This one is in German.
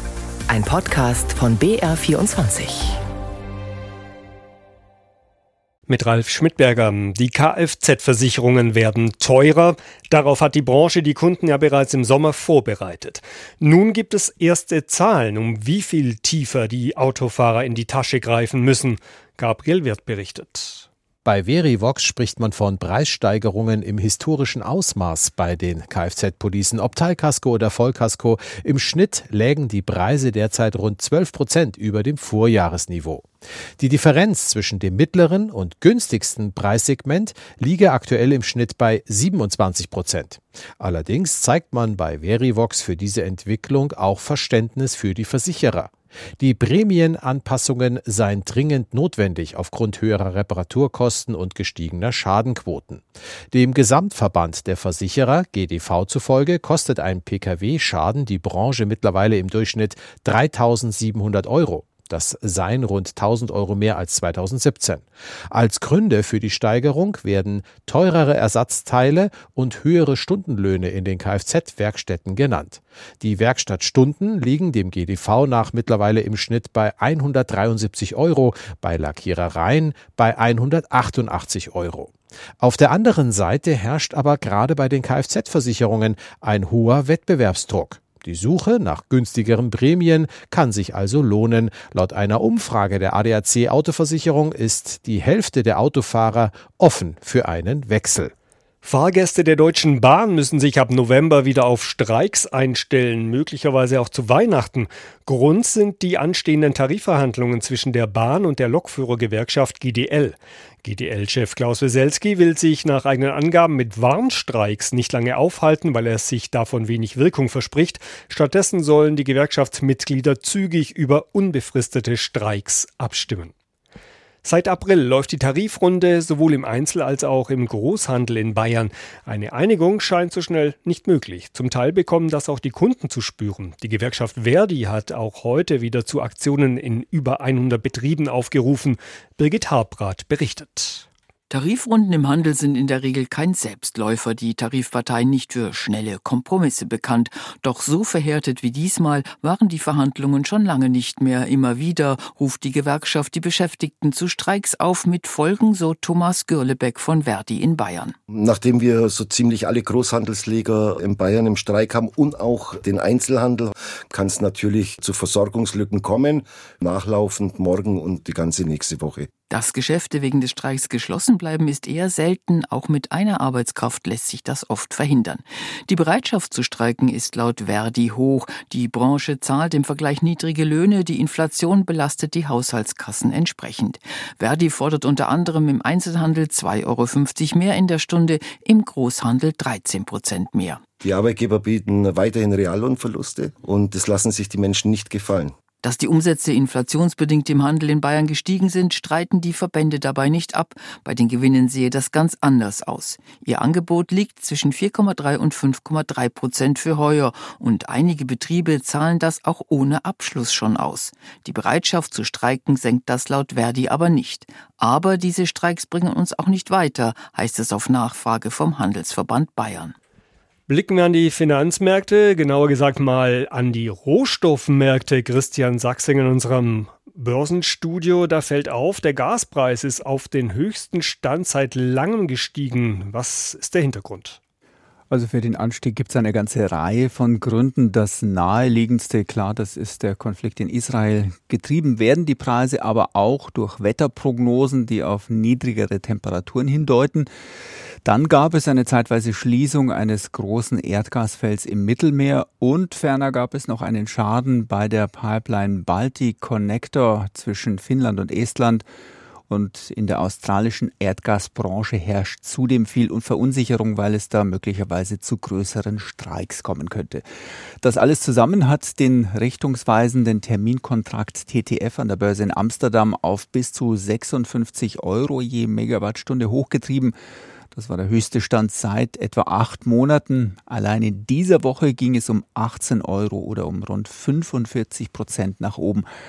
Ein Podcast von BR24. Mit Ralf Schmidberger. Die Kfz-Versicherungen werden teurer. Darauf hat die Branche die Kunden ja bereits im Sommer vorbereitet. Nun gibt es erste Zahlen, um wie viel tiefer die Autofahrer in die Tasche greifen müssen. Gabriel Wirth berichtet. Bei Verivox spricht man von Preissteigerungen im historischen Ausmaß bei den Kfz-Policen, ob Teilkasko oder Vollkasko. Im Schnitt lägen die Preise derzeit rund 12 Prozent über dem Vorjahresniveau. Die Differenz zwischen dem mittleren und günstigsten Preissegment liege aktuell im Schnitt bei 27 Prozent. Allerdings zeigt man bei Verivox für diese Entwicklung auch Verständnis für die Versicherer. Die Prämienanpassungen seien dringend notwendig aufgrund höherer Reparaturkosten und gestiegener Schadenquoten. Dem Gesamtverband der Versicherer GDV zufolge kostet ein Pkw-Schaden die Branche mittlerweile im Durchschnitt 3700 Euro. Das seien rund 1000 Euro mehr als 2017. Als Gründe für die Steigerung werden teurere Ersatzteile und höhere Stundenlöhne in den Kfz-Werkstätten genannt. Die Werkstattstunden liegen dem GDV nach mittlerweile im Schnitt bei 173 Euro, bei Lackierereien bei 188 Euro. Auf der anderen Seite herrscht aber gerade bei den Kfz-Versicherungen ein hoher Wettbewerbsdruck. Die Suche nach günstigeren Prämien kann sich also lohnen. Laut einer Umfrage der ADAC Autoversicherung ist die Hälfte der Autofahrer offen für einen Wechsel. Fahrgäste der Deutschen Bahn müssen sich ab November wieder auf Streiks einstellen, möglicherweise auch zu Weihnachten. Grund sind die anstehenden Tarifverhandlungen zwischen der Bahn und der Lokführergewerkschaft GDL. GDL-Chef Klaus Weselski will sich nach eigenen Angaben mit Warnstreiks nicht lange aufhalten, weil er sich davon wenig Wirkung verspricht. Stattdessen sollen die Gewerkschaftsmitglieder zügig über unbefristete Streiks abstimmen. Seit April läuft die Tarifrunde sowohl im Einzel- als auch im Großhandel in Bayern. Eine Einigung scheint so schnell nicht möglich. Zum Teil bekommen das auch die Kunden zu spüren. Die Gewerkschaft Verdi hat auch heute wieder zu Aktionen in über 100 Betrieben aufgerufen. Birgit Harbrath berichtet. Tarifrunden im Handel sind in der Regel kein Selbstläufer, die Tarifparteien nicht für schnelle Kompromisse bekannt. Doch so verhärtet wie diesmal waren die Verhandlungen schon lange nicht mehr. Immer wieder ruft die Gewerkschaft die Beschäftigten zu Streiks auf mit Folgen, so Thomas Gürlebeck von Verdi in Bayern. Nachdem wir so ziemlich alle Großhandelsleger in Bayern im Streik haben und auch den Einzelhandel, kann es natürlich zu Versorgungslücken kommen, nachlaufend morgen und die ganze nächste Woche. Dass Geschäfte wegen des Streiks geschlossen bleiben, ist eher selten. Auch mit einer Arbeitskraft lässt sich das oft verhindern. Die Bereitschaft zu streiken ist laut Verdi hoch. Die Branche zahlt im Vergleich niedrige Löhne. Die Inflation belastet die Haushaltskassen entsprechend. Verdi fordert unter anderem im Einzelhandel 2,50 Euro mehr in der Stunde, im Großhandel 13 Prozent mehr. Die Arbeitgeber bieten weiterhin Reallohnverluste und das lassen sich die Menschen nicht gefallen. Dass die Umsätze inflationsbedingt im Handel in Bayern gestiegen sind, streiten die Verbände dabei nicht ab. Bei den Gewinnen sehe das ganz anders aus. Ihr Angebot liegt zwischen 4,3 und 5,3 Prozent für heuer und einige Betriebe zahlen das auch ohne Abschluss schon aus. Die Bereitschaft zu streiken senkt das laut Verdi aber nicht. Aber diese Streiks bringen uns auch nicht weiter, heißt es auf Nachfrage vom Handelsverband Bayern. Blicken wir an die Finanzmärkte, genauer gesagt mal an die Rohstoffmärkte. Christian Sachsing in unserem Börsenstudio, da fällt auf, der Gaspreis ist auf den höchsten Stand seit langem gestiegen. Was ist der Hintergrund? Also für den Anstieg gibt es eine ganze Reihe von Gründen. Das naheliegendste, klar, das ist der Konflikt in Israel. Getrieben werden die Preise aber auch durch Wetterprognosen, die auf niedrigere Temperaturen hindeuten. Dann gab es eine zeitweise Schließung eines großen Erdgasfelds im Mittelmeer und ferner gab es noch einen Schaden bei der Pipeline Baltic Connector zwischen Finnland und Estland. Und in der australischen Erdgasbranche herrscht zudem viel Verunsicherung, weil es da möglicherweise zu größeren Streiks kommen könnte. Das alles zusammen hat den richtungsweisenden Terminkontrakt TTF an der Börse in Amsterdam auf bis zu 56 Euro je Megawattstunde hochgetrieben. Das war der höchste Stand seit etwa acht Monaten. Allein in dieser Woche ging es um 18 Euro oder um rund 45 Prozent nach oben.